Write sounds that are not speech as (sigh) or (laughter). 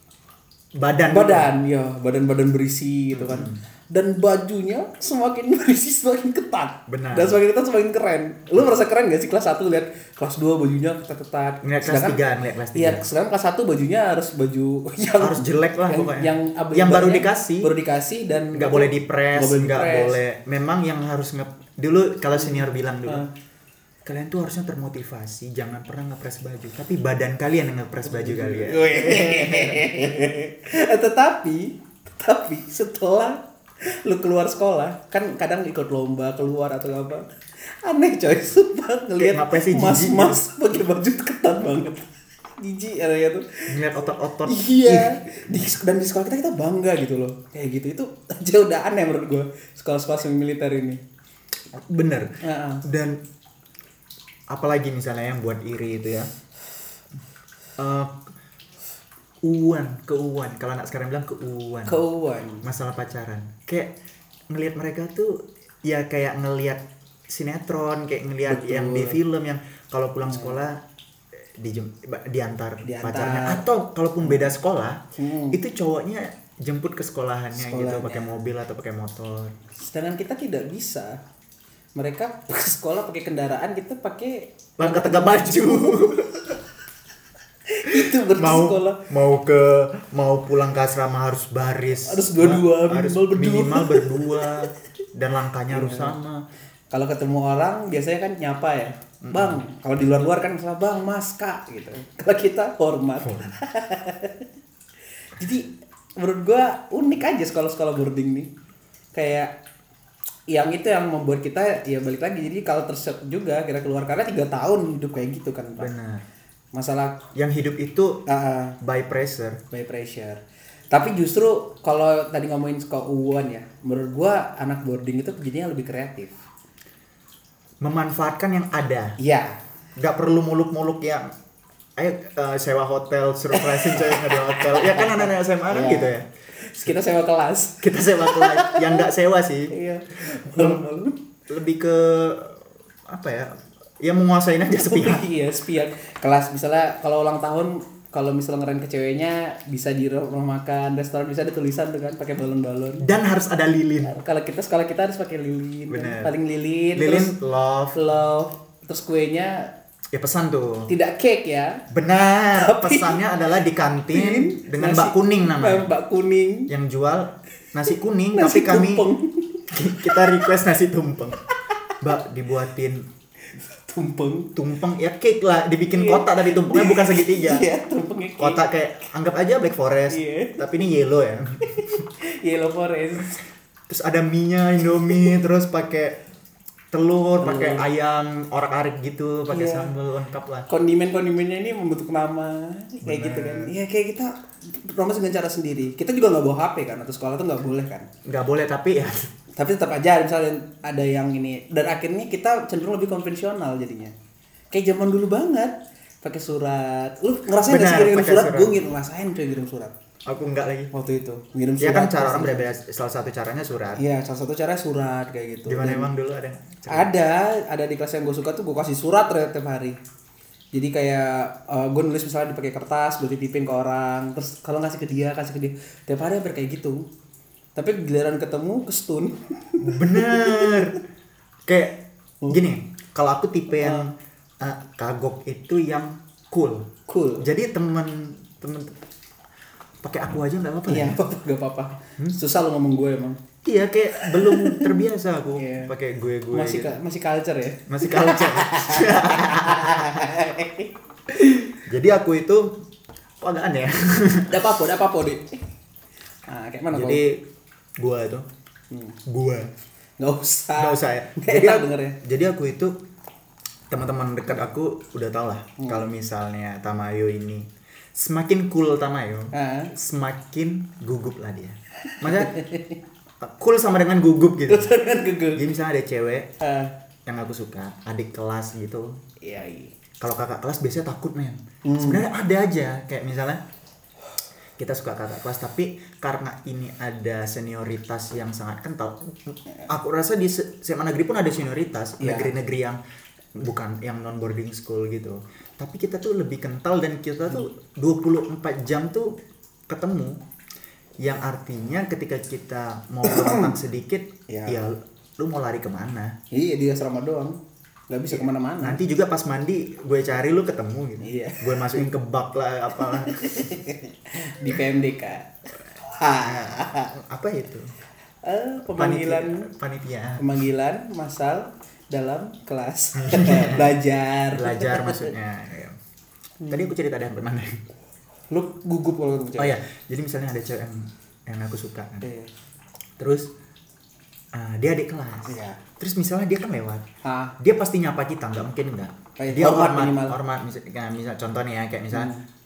Badan Hmm. badan ya badan-badan berisi gitu kan dan bajunya semakin (laughs) berisi semakin ketat Benar. dan semakin ketat semakin keren lu merasa keren gak sih kelas 1 lihat kelas 2 bajunya ketat-ketat Ngeliat kelas Sedangkan- tiga, ngeliat kelas tiga. iya sedangkan kelas 1 bajunya harus baju (laughs) yang Harus jelek lah yang, pokoknya. yang, Yang baru ibaratnya dikasih. baru dikasih dan nggak boleh di press Nggak boleh nggak di-press. boleh memang yang harus nge dulu kalau senior bilang dulu Ah. kalian tuh harusnya termotivasi jangan pernah ngepres baju tapi badan kalian yang ngepres baju ya. kalian Eh, tetapi tetapi setelah lu keluar sekolah kan kadang ikut lomba keluar atau apa aneh coy sempat Kayak ngelihat ngapain sih, mas jijik gitu? mas pakai baju ketat banget jijik ada gitu ngeliat otot-otot iya di, dan di sekolah kita kita bangga gitu loh kayak gitu itu aja udah aneh menurut gua sekolah-sekolah semi militer ini bener Heeh. dan apalagi misalnya yang buat iri itu ya Eh uan keuan kalau anak sekarang bilang keuan keuan masalah pacaran kayak ngelihat mereka tuh ya kayak ngelihat sinetron kayak ngelihat yang di film yang kalau pulang sekolah eh, dijem, ba- diantar, Diantar. pacarnya atau kalaupun beda sekolah Hmm. itu cowoknya jemput ke sekolahannya, gitu Sekolahnya. pakai mobil atau pakai motor sedangkan kita tidak bisa mereka (laughs) ke sekolah pakai kendaraan kita pakai langkah tegak baju itu berarti (laughs) mau sekolah mau ke mau pulang ke asrama harus baris Harus dua-dua, harus minimal berdua. Iya. minimal (laughs) berdua dan langkahnya harus sama kalau ketemu orang biasanya kan nyapa ya bang kalau di luar luar kan misalnya bang mas kak gitu (laughs) kalau kita hormat (laughs) jadi menurut gua unik aja sekolah-sekolah boarding nih kayak yang itu yang membuat kita ya balik lagi jadi kalau terset juga kita keluar karena tiga tahun hidup kayak gitu kan Pak. benar masalah yang hidup itu ah, ah. by pressure by pressure. Tapi justru kalau tadi ngomongin keuangan ya, menurut gua anak boarding itu jadinya lebih kreatif. memanfaatkan yang ada Iya. nggak perlu muluk-muluk yang ayo eh, sewa hotel surprise coy nggak ada hotel ya kan anak-anak SMA kan Iya. gitu ya Kita sewa kelas. kita sewa kelas yang nggak sewa sih Iya. Malam-malam. lebih ke apa ya ya menguasain aja sepihak iya, sepihak. Kelas misalnya kalau ulang tahun kalau misalnya ngeren ke ceweknya bisa di rumah makan, restoran bisa ada tulisan tuh kan pakai balon-balon. dan harus ada lilin Kalau kita sekolah kita harus pakai lilin, kan. Bener. paling lilin, lilin terus love love, terus kuenya ya pesan tuh tidak cake ya, benar Tapi- pesannya adalah di kantin dengan Nasi- mbak kuning namanya Mbak kuning. yang jual nasi kuning Nasi tapi kami tumpeng. (laughs) kita request nasi tumpeng mbak dibuatin Tumpeng. tumpeng ya cake lah dibikin Iya. kotak tapi tumpengnya bukan segitiga Iya, tumpengnya kayak kotak kayak anggap aja black forest Iya. tapi ini yellow ya Yellow Forest. terus ada mie nya indomie terus pakai telur pakai ayam orak-arik gitu pakai Iya. sambal lengkap lah Kondimen-kondimennya ini membentuk nama kayak gitu kan. Iya, kayak kita promosi dengan cara sendiri. Kita juga nggak bawa HP kan atau sekolah tuh nggak boleh kan. nggak boleh tapi ya (laughs) Tapi tetap aja misalnya ada yang ini dan akhirnya kita cenderung lebih konvensional jadinya. Kayak zaman dulu banget pakai surat. Lu ngerasain nggak sih Benar, ngirim pakai surat? surat. Gue ngirim ngerasain cuy ngirim surat aku nggak lagi waktu itu. Ngirim ya surat. kan cara orang berbeda salah satu caranya surat Iya, salah satu cara surat kayak gitu. gimana emang dulu ada Ada, ada di kelas yang gue suka tuh gue kasih surat tiap tiap hari. Jadi kayak gue nulis misalnya dipakai kertas, gue titipin ke orang, terus kalau ngasih ke dia, kasih ke dia. Tiap hari hampir kayak gitu. Tapi giliran ketemu ke stun. Bener. Kayak Oh. gini, kalau aku tipe yang Ah. eh, kagok itu yang cool. (laughs) Cool. Jadi temen temen pakai aku aja nggak apa-apa. Iya, ya? gak apa-apa, gak apa-apa. Hmm? Susah lo ngomong gue emang. Iya kayak (laughs) belum terbiasa aku Iya. pakai gue gue. Masih ka- masih culture ya. Masih (laughs) culture. Jadi aku itu kok agak aneh. ya? Gak apa-apa, gak apa-apa, Dek. Nah, kayak mana Jadi gua itu Hmm. gua kau? Gak usah. nggak (laughs) usah ya. Gak enak denger ya. jadi aku itu teman-teman dekat aku udah tau lah Hmm. kalau misalnya Tamayo ini semakin cool Tamayo, Ah. (laughs) semakin gugup lah dia. Maksudnya cool sama dengan gugup gitu. Terus dengan gegel. Jadi misalnya ada cewek Ah, yang aku suka, adik kelas gitu. Iya, iya. Kalau kakak kelas biasanya takut men. Sebenarnya ada aja kayak misalnya kita suka kakak kelas tapi karena ini ada senioritas yang sangat kental aku rasa di se- SMA negeri pun ada senioritas Iya. negeri-negeri yang bukan yang non boarding school gitu tapi kita tuh lebih kental dan kita tuh 24 jam tuh ketemu yang artinya ketika kita mau berontak sedikit Ya. ya. lu mau lari kemana Iya di asrama doang. Gak Iya. bisa kemana-mana. nanti juga pas mandi gue cari lu ketemu gitu Iya. gue masukin ke bak lah (laughs) apalah Di PMDK. Hahaha. apa itu Eh, pemanggilan Panitia- panitiaan pemanggilan masal dalam kelas (laughs) belajar. belajar maksudnya ya. tadi aku cerita ada yang mana Lu gugup kalau ngomong oh ya jadi misalnya ada cewek yang, yang aku suka kan. Iya. terus eh, dia adik kelas Iya. terus misalnya dia kan lewat Ah, dia pasti nyapa kita nggak mungkin nggak Baik, dia hormat hormat minimal. Hmm. hormat misal, kayak misal contohnya ya kayak misal